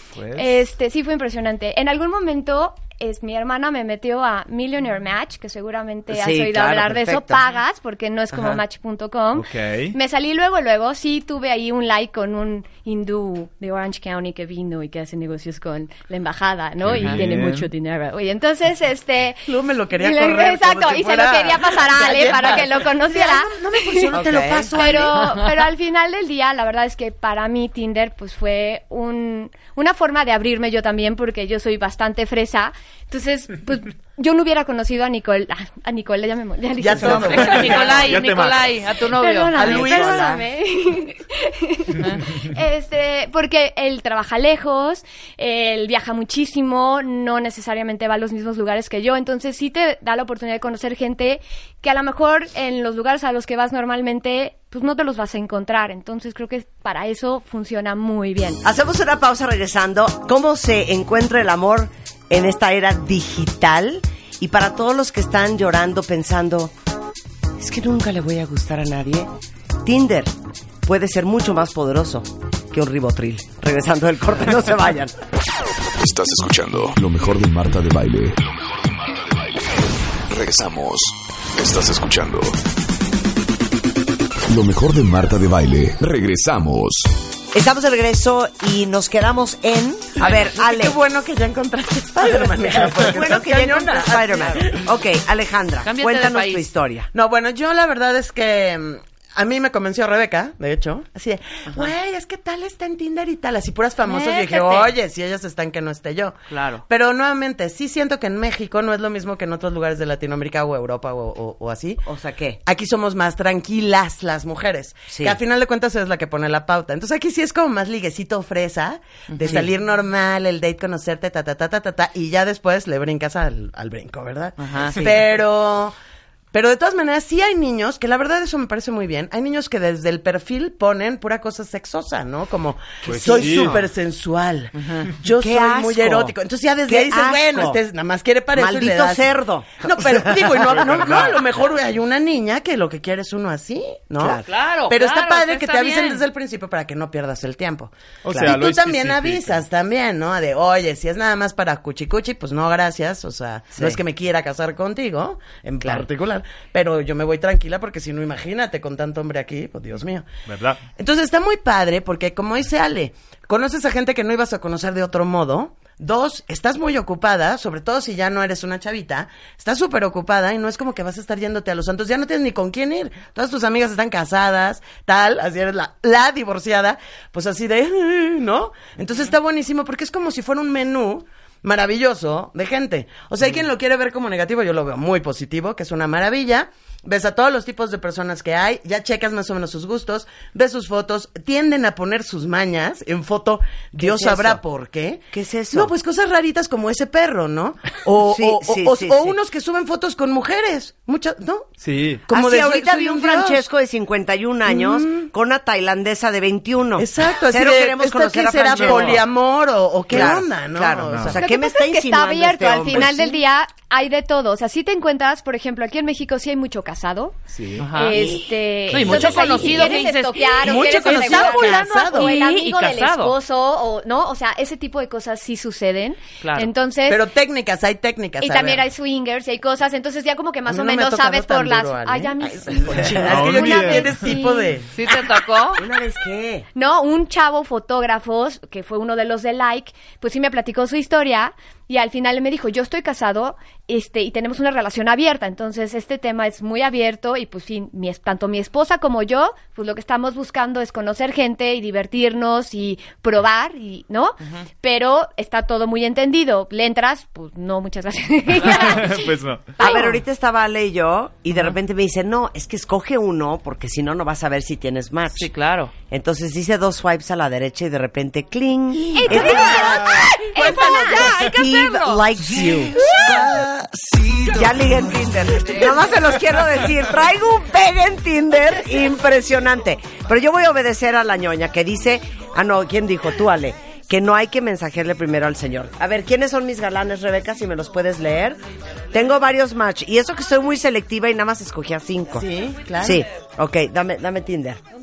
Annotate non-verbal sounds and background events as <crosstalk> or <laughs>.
Pues. Este, sí fue impresionante. En algún momento es mi hermana me metió a Millionaire Match, que seguramente has Sí, oído claro, hablar de eso, perfecto. pagas porque no es como Ajá. match.com. Ok. Me salí luego luego, sí tuve ahí un like con un hindú de Orange County que vino y que hace negocios con la embajada, ¿no? Qué y tiene bien. mucho dinero. Y entonces este Luego me lo quería y le- correr. Exacto, como si y se lo fuera- quería pasar a Ale ayer. para que lo conociera. No, no me funciona, te lo Ok. paso. Pero, pero al final del día, la verdad es que para mí Tinder pues fue un, una forma de abrirme yo también, porque yo soy bastante fresa. Entonces, pues yo no hubiera conocido a Nicole. ah, A Nicole, ya me mo- ya dije Ya su <laughs> todo. nombre. Ya Nicolai, te mato. Nicolai, a tu novio. Perdóname, A Luis. perdóname. <laughs> este, porque él trabaja lejos, él viaja muchísimo, no necesariamente va a los mismos lugares que yo, entonces sí te da la oportunidad de conocer gente que a lo mejor en los lugares a los que vas normalmente, pues no te los vas a encontrar, entonces creo que para eso funciona muy bien. Hacemos una pausa regresando. ¿Cómo se encuentra el amor en esta era digital? Y para todos los que están llorando pensando, es que nunca le voy a gustar a nadie, Tinder puede ser mucho más poderoso que un ribotril. Regresando del corte, no se vayan. Estás escuchando lo mejor de Marta de Baile. Lo mejor de Marta de Baile. Regresamos. Estás escuchando lo mejor de Marta de Baile. Regresamos. <laughs> Estamos de regreso y nos quedamos en... A ver, Ale. Qué bueno que ya encontraste Spider-Man. hija, porque Bueno estás que ya encontré cañona. Spider-Man. Ok, Alejandra, Cámbiate de cuéntanos país. tu historia. No, bueno, yo la verdad es que mm, a mí me convenció Rebeca, de hecho. Así de, güey, es que tal está en Tinder y tal. Así puras famosas. Y dije, Métete. oye, si ellas están, que no esté yo. Claro. Pero nuevamente, sí siento que en México no es lo mismo que en otros lugares de Latinoamérica o Europa o, o- o así. O sea, ¿qué? Aquí somos más tranquilas las mujeres. Sí. Que al final de cuentas es la que pone la pauta. Entonces aquí sí es como más liguecito fresa, de salir normal, el date, conocerte, ta, ta, ta, ta, ta, ta, y ya después le brincas al, al brinco, ¿verdad? Ajá. Sí. Pero, pero de todas maneras, sí hay niños, que la verdad eso me parece muy bien, hay niños que desde el perfil ponen pura cosa sexosa, ¿no? Como, Pues soy sí. súper sensual, yo Qué soy muy asco. erótico. Entonces ya desde Qué ahí dices, asco. bueno, este es- nada más quiere para eso y le Maldito das- cerdo. No, pero <laughs> digo, y no, no, no, a lo mejor hay una niña que lo que quiere es uno así, ¿no? Claro. Claro, Pero está claro, padre eso que te está avisen bien. desde el principio para que no pierdas el tiempo. O Claro. sea, y lo tú también especifica. avisas también, ¿no? De, oye, si es nada más para cuchicuchi, pues no, gracias. O sea, Sí. no es que me quiera casar contigo, en particular, pero yo me voy tranquila porque si no, imagínate con tanto hombre aquí, pues Dios mío. ¿Verdad? Entonces está muy padre porque, como dice Ale, conoces a gente que no ibas a conocer de otro modo Dos, estás muy ocupada, sobre todo si ya no eres una chavita, estás súper ocupada y no es como que vas a estar yéndote a los santos, ya no tienes ni con quién ir. Todas tus amigas están casadas, tal, así eres la, la divorciada, pues así de, <laughs> ¿no? Entonces está buenísimo porque es como si fuera un menú maravilloso de gente. O Mm. sea, hay quien lo quiere ver como negativo, yo lo veo muy positivo, que es una maravilla. Ves a todos los tipos de personas que hay, ya checas más o menos sus gustos, ves sus fotos, tienden a poner sus mañas en foto, Dios es eso? sabrá por qué. ¿Qué es eso? No, pues cosas raritas como ese perro, ¿no? O, <laughs> Sí, o- o- sí, o- sí, o sí. unos que suben fotos con mujeres, muchas, ¿no? <laughs> Sí. Como Así, de, soy- ahorita soy vi un dios. Mm. Francesco de 51 años con una tailandesa de 21. Exacto, así Cero de, queremos ¿esta conocer qué a será Francesco. poliamor o, o qué Claro, onda, no? claro, O no. sea, O sea, Lo ¿qué que me pasa está es que está insinuando abierto. este al hombre? final del Sí. día hay de todo. O sea, sí te encuentras, por ejemplo, aquí en México sí hay mucho casado. Sí. Ajá. Este, No, y mucho entonces, ahí, conocido si que quieres dices, estoquear o mucho quieres conocido asegurar- casado. o el Y- amigo y del casado. esposo o no, o sea, ese tipo de cosas sí suceden. Claro. Entonces, Pero técnicas, hay técnicas. y a también ver. hay swingers y hay cosas, entonces ya como que más A o mí no me menos ha tocado sabes tan por las duro, Ale. Ay, a mí Ay, sí. Cochina, es que Ahora yo creo que bien. eres tipo de... ¿Sí te tocó? ¿Una vez qué? No, un chavo fotógrafo, que fue uno de los de Like, pues sí me platicó su historia y al final me dijo, yo estoy casado este, y tenemos una relación abierta, entonces este tema es muy abierto y pues sí, mi es- tanto mi esposa como yo, pues lo que estamos buscando es conocer gente y divertirnos y probar, y ¿no? Pero está todo muy entendido. ¿Le entras? Pues no, muchas gracias. <laughs> pues no. A Ay. ver, ahorita estaba Ale y yo, y de repente me dice, no, es que escoge uno, porque si no, no vas a ver si tienes match. Sí, claro. Entonces hice dos swipes a la derecha y de repente, cling. Entonces, Cuéntanos ya, hay que Steve hacerlo. likes you. Ya ligué en Tinder. Nada más se los quiero decir. Traigo un pegue en Tinder impresionante. Pero yo voy a obedecer a la ñoña que dice, ah no, ¿quién dijo? Tú, Ale. Que no hay que mensajearle primero al señor. A ver, ¿quiénes son mis galanes, Rebeca? Si me los puedes leer. Tengo varios match. Y eso que soy muy selectiva y nada más escogí a cinco. Sí, claro. Sí. Ok, dame, dame Tinder.